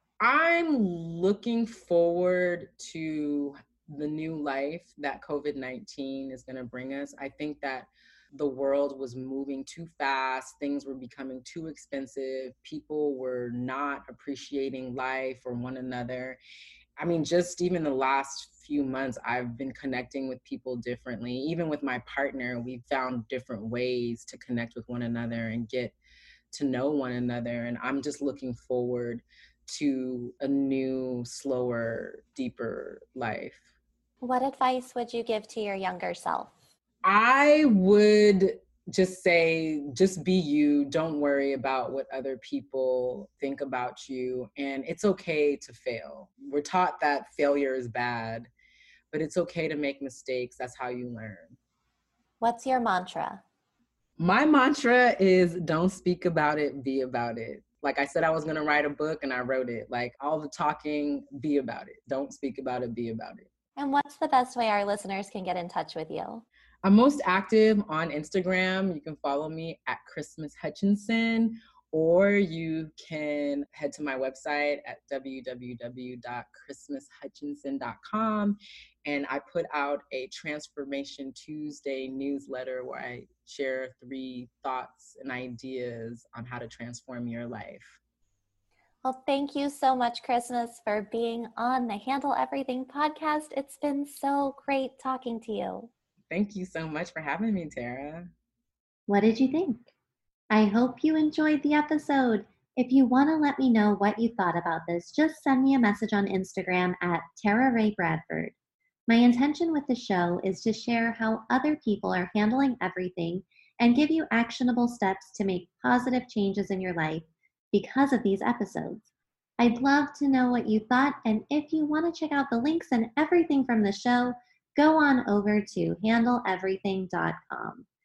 I'm looking forward to the new life that COVID 19 is going to bring us. I think that the world was moving too fast, things were becoming too expensive, people were not appreciating life or one another. I mean, just even the last few months, I've been connecting with people differently. Even with my partner, we found different ways to connect with one another and get to know one another. And I'm just looking forward to a new, slower, deeper life. What advice would you give to your younger self? I would just say, just be you. Don't worry about what other people think about you. And it's okay to fail. We're taught that failure is bad, but it's okay to make mistakes. That's how you learn. What's your mantra? My mantra is don't speak about it, be about it. Like I said, I was going to write a book and I wrote it. Like all the talking, be about it. Don't speak about it, be about it. And what's the best way our listeners can get in touch with you? I'm most active on Instagram. You can follow me at Christmas Hutchinson, or you can head to my website at www.christmashutchinson.com. And I put out a Transformation Tuesday newsletter where I share three thoughts and ideas on how to transform your life. Well, thank you so much, Christmas, for being on the Handle Everything podcast. It's been so great talking to you. Thank you so much for having me, Tara. What did you think? I hope you enjoyed the episode. If you want to let me know what you thought about this, just send me a message on Instagram at Tara Ray Bradford. My intention with the show is to share how other people are handling everything and give you actionable steps to make positive changes in your life because of these episodes. I'd love to know what you thought, and if you want to check out the links and everything from the show, go on over to handleeverything.com.